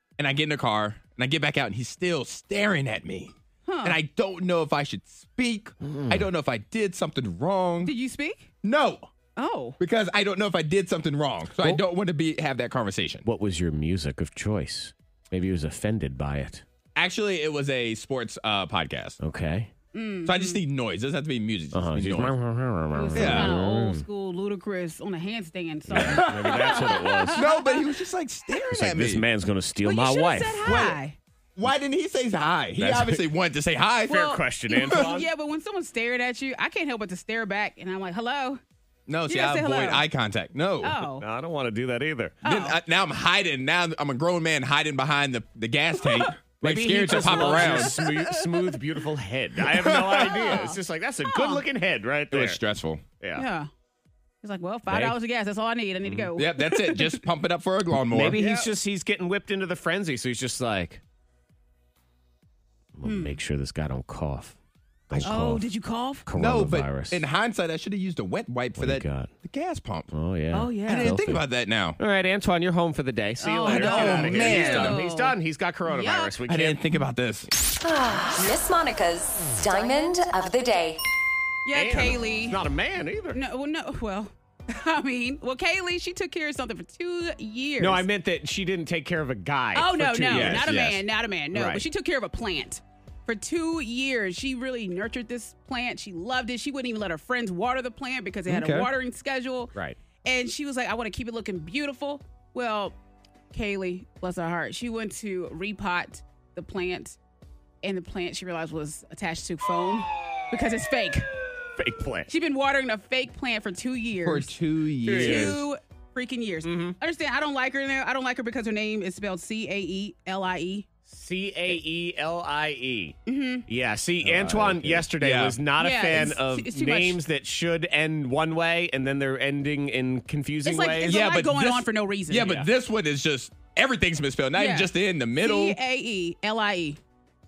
And I get in the car and I get back out and he's still staring at me. And I don't know if I should speak. I don't know if I did something wrong. Did you speak? No, Oh, because I don't know if I did something wrong. So I don't want to be have that conversation. What was your music of choice? Maybe he was offended by it. Actually, it was a sports uh, podcast. Okay. Hmm. So I just need noise. It doesn't have to be music. It just Uh-huh. needs Just- noise. it was some Yeah. kind of old school ludicrous on a handstand. song. Maybe that's what it was. No, but he was just like staring It's at like, me. this man's going to steal Well, you my should've wife. Said hi. Why didn't he say hi? He That's- obviously wanted to say hi. Well, question, you- Antoine. Yeah, but when someone stared at you, I can't help but to stare back, and I'm like, "Hello." no, see, gotta I say avoid hello. eye contact. No. Oh, I don't want to do that either. Then I- now I'm hiding. Now I'm a grown man hiding behind the, the gas tank. like Maybe he scared to just pop loves around. your Smooth, smooth, beautiful head. I have no idea. It's just like, that's a good looking head right It there. was stressful. Yeah. Mm-hmm. yeah. He's like, "Well, five dollars of gas. That's all I need. I need to go." Yep, that's it. Just pump it up for a lawnmower. Maybe Yeah. he's just he's getting whipped into the frenzy, so he's just like, I'm gonna make sure this guy don't cough. I just Hmm. Oh, coughed. did you cough? No, Coronavirus. but in hindsight, I should have used a wet wipe for What do you that got? the gas pump. oh yeah. Oh, yeah. I didn't think Filthy. about that now. All right, Antoine, you're home for the day. See you Oh, later. no, Get outta here. man. He's done. He's done. He's got coronavirus. Yuck. We I can't. didn't think about this. Ah, Miss Monica's Diamond of the Day. Yeah, Damn. He's Kaylee. not a man either. no, well, no, well, I mean, well, Kaylee, she took care of something for two years. No, I meant that she didn't take care of a guy. Oh for no, two no, years. not a yes. man, not a man. No, Right. but she took care of a plant for two years. She really nurtured this plant. She loved it. She wouldn't even let her friends water the plant because it had Okay. a watering schedule. Right. And she was like, "I want to keep it looking beautiful." Well, Kaylee, bless her heart, she went to repot the plant, and the plant she realized was attached to foam because it's fake. Fake plant. She'd been watering a fake plant for two years For two years. two freaking years. Understand? I don't like her now. I don't like her because her name is spelled C A E L I E. C A E L I E. Yeah. Oh, See, Antoine yesterday Yeah. was not a Mm-hmm. Yeah, fan it's- of it's too much. names that should end one way and then they're ending in confusing It's like- ways. it's a lot going on for no reason. Yeah, but Yeah. this one is just everything's misspelled. Not Yeah. even just in the middle. C A E L I E.